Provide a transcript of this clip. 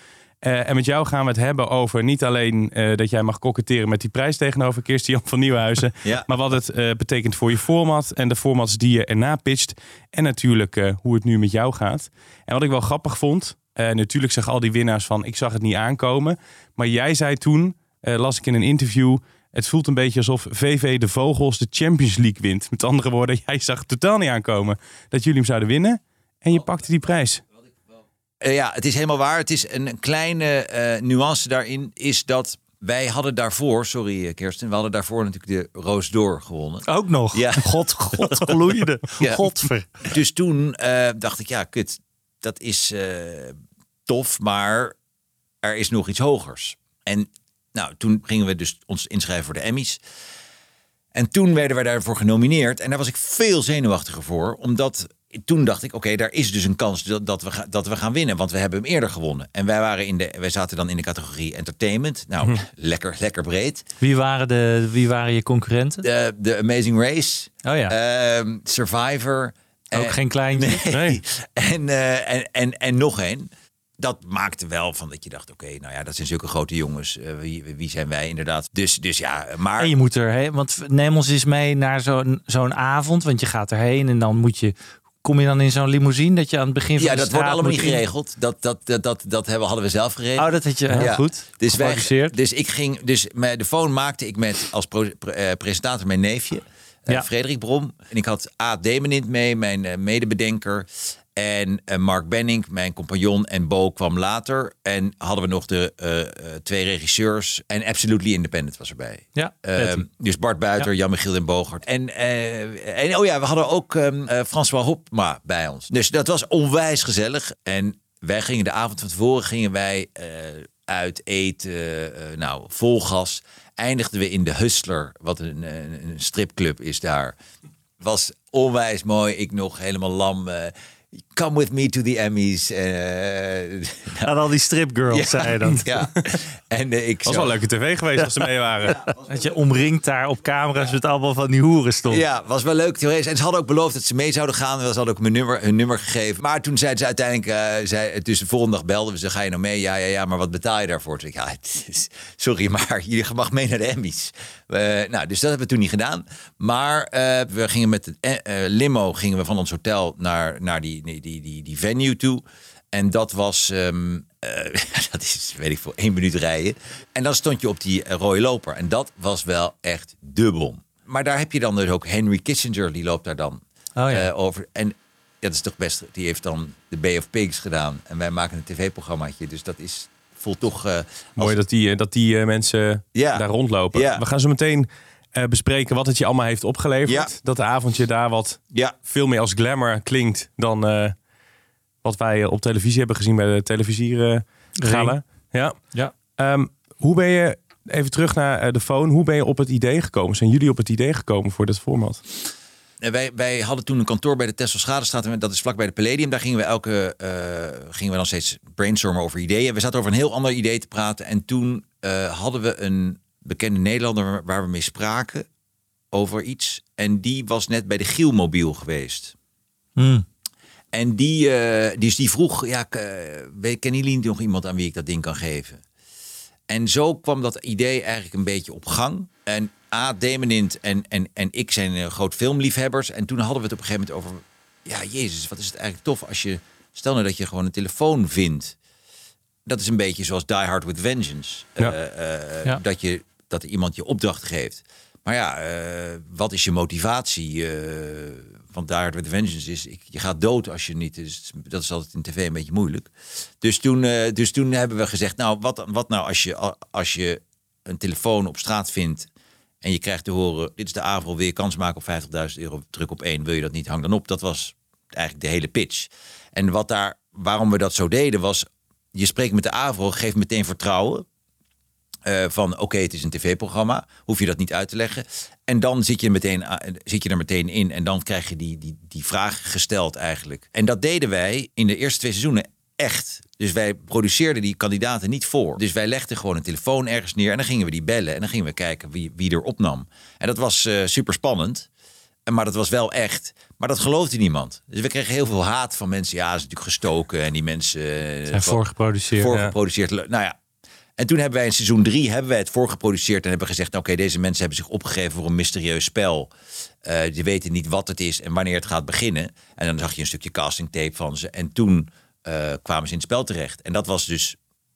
Eh, en met jou gaan we het hebben over niet alleen eh, dat jij mag koketteren met die prijs tegenover Kirsten van Nieuwenhuizen. Ja. Maar wat het eh, betekent voor je format en de formats die je erna pitcht. En natuurlijk hoe het nu met jou gaat. En wat ik wel grappig vond. natuurlijk zeggen al die winnaars van ik zag het niet aankomen. Maar jij zei toen, las ik in een interview. Het voelt een beetje alsof VV de Vogels de Champions League wint. Met andere woorden, jij zag het totaal niet aankomen dat jullie hem zouden winnen. En je pakte die prijs. Eh, ja, het is helemaal waar. Het is een, een kleine eh, nuance daarin is dat wij hadden daarvoor, sorry eh, Kirsten, we hadden daarvoor natuurlijk de Roos Door gewonnen. Ook nog. Ja. God, God gloeide. Ja. Godver. Dus toen dacht ik, ja, kut, dat is tof, maar er is nog iets hogers. En nou, toen gingen we dus ons inschrijven voor de Emmys. En toen werden wij daarvoor genomineerd. En daar was ik veel zenuwachtiger voor. Omdat toen dacht ik, oké, daar is dus een kans dat, dat, we, dat we gaan winnen. Want we hebben hem eerder gewonnen. En wij, waren in de, wij zaten dan in de categorie entertainment. Nou, lekker, lekker breed. Wie waren, de, wie waren je concurrenten? De, de Amazing Race. Oh ja. ehm, Survivor. Ook eh, geen kleintje. Nee. En, eh, en, en, en nog één. Dat maakte wel van dat je dacht, oké, nou ja, dat zijn zulke grote jongens. Eh, wie, wie zijn wij inderdaad? Dus, dus ja, maar... En je moet erheen, want neem ons eens mee naar zo'n zo'n avond, want je gaat erheen en dan moet je, kom je dan in zo'n limousine dat je aan het begin van ja, de dat straat wordt allemaal niet geregeld. Dat, dat, dat, dat, dat hebben, hadden we zelf geregeld. Oh, dat had je heel Ja. goed. Dus, wij, dus ik ging, dus de phone maakte ik met als pro- pre- eh, presentator mijn neefje, eh, Ja. Frederik Brom. En ik had A. Demenint mee, mijn eh, medebedenker. En eh, Mark Benning, mijn compagnon. En Bo kwam later. En hadden we nog de eh, eh, twee regisseurs. En Absolutely Independent was erbij. Ja, Ehm, dus Bart Buiter, Jan Michiel en Bogart. En, en oh ja, we hadden ook eh, François Hopma bij ons. Dus dat was onwijs gezellig. En wij gingen de avond van tevoren gingen wij uit eten, nou, vol gas. Eindigden we in de Hustler, wat een, een, een stripclub is daar. Was onwijs mooi. Ik nog helemaal lam. Eh, come with me to the Emmys. Uh, Aan al die stripgirls, zei je dat. Ja. En uh, ik was wel leuke tv geweest als ze mee waren. Dat je omringd daar op camera's met allemaal van die hoeren stond. Ja, was wel leuk geweest. En ze hadden ook beloofd dat ze mee zouden gaan. Ze hadden ook mijn nummer, hun nummer gegeven. Maar toen zeiden ze uiteindelijk, uh, zei, dus de volgende dag belden we ze, ga je nou mee? Ja, ja, ja, maar wat betaal je daarvoor? Toen ik, ja, is, sorry, maar jullie mag mee naar de Emmys. nou, dus dat hebben we toen niet gedaan. Maar we gingen met de limo gingen we van ons hotel naar, naar die, die, die, die, die venue toe. En dat was, um, uh, dat is, weet ik veel, één minuut rijden. En dan stond je op die rode loper. En dat was wel echt dubbel. Maar daar heb je dan dus ook Henry Kissinger, die loopt daar dan oh, ja. uh, over. En dat is toch best, die heeft dan de Bay of Pigs gedaan. En wij maken een tv-programmaatje. Dus dat is, voelt toch... Uh, Mooi als... dat die, dat die mensen Ja. daar rondlopen. Ja. We gaan zo meteen uh, bespreken wat het je allemaal heeft opgeleverd. Ja. Dat de avondje daar wat Ja, veel meer als glamour klinkt dan uh, wat wij op televisie hebben gezien bij de televisiegala. Ja. Ja. Um, hoe ben je, even terug naar uh, de phone, hoe ben je op het idee gekomen? Zijn jullie op het idee gekomen voor dit format? Wij, wij hadden toen een kantoor bij de Tesla Schadestraat. en Dat is vlakbij de Palladium. Daar gingen we elke uh, gingen we dan steeds brainstormen over ideeën. We zaten over een heel ander idee te praten. En toen uh, hadden we een bekende Nederlander waar we mee spraken over iets. En die was net bij de Gielmobiel geweest. Hmm. En die, uh, dus die vroeg, ja, kennen jullie nog iemand aan wie ik dat ding kan geven? En zo kwam dat idee eigenlijk een beetje op gang. En A, Demenint en, en, en ik zijn uh, groot filmliefhebbers. En toen hadden we het op een gegeven moment over... Ja, jezus, wat is het eigenlijk tof als je... Stel nou dat je gewoon een telefoon vindt. Dat is een beetje zoals Die Hard with Vengeance. Ja. Uh, Ja. dat, je, dat iemand je opdracht geeft. Maar ja, uh, wat is je motivatie? van Die Hard with Vengeance is... Ik, je gaat dood als je niet... Dus dat is altijd in tv een beetje moeilijk. Dus toen, dus toen hebben we gezegd... Nou, wat, wat nou als je, als je een telefoon op straat vindt... En je krijgt te horen, dit is de avond, wil je kans maken op 50.000 euro, druk op één, wil je dat niet, hang dan op. Dat was eigenlijk de hele pitch. En wat daar, waarom we dat zo deden was, je spreekt met de AVRO, geeft meteen vertrouwen. Uh, van oké, okay, het is een tv-programma, hoef je dat niet uit te leggen. En dan zit je, meteen, zit je er meteen in en dan krijg je die, die, die vraag gesteld eigenlijk. En dat deden wij in de eerste twee seizoenen echt. Dus wij produceerden die kandidaten niet voor. Dus wij legden gewoon een telefoon ergens neer en dan gingen we die bellen en dan gingen we kijken wie, wie er opnam. En dat was uh, super spannend. Maar dat was wel echt. Maar dat geloofde niemand. Dus we kregen heel veel haat van mensen. Ja, ze is natuurlijk gestoken. En die mensen. Zijn voorgeproduceerd. Voorgeproduceerd. Ja. Nou ja. En toen hebben wij in seizoen drie hebben wij het voorgeproduceerd. En hebben gezegd: Oké, okay, deze mensen hebben zich opgegeven voor een mysterieus spel. Uh, die weten niet wat het is en wanneer het gaat beginnen. En dan zag je een stukje castingtape van ze. En toen uh, kwamen ze in het spel terecht. En dat was dus,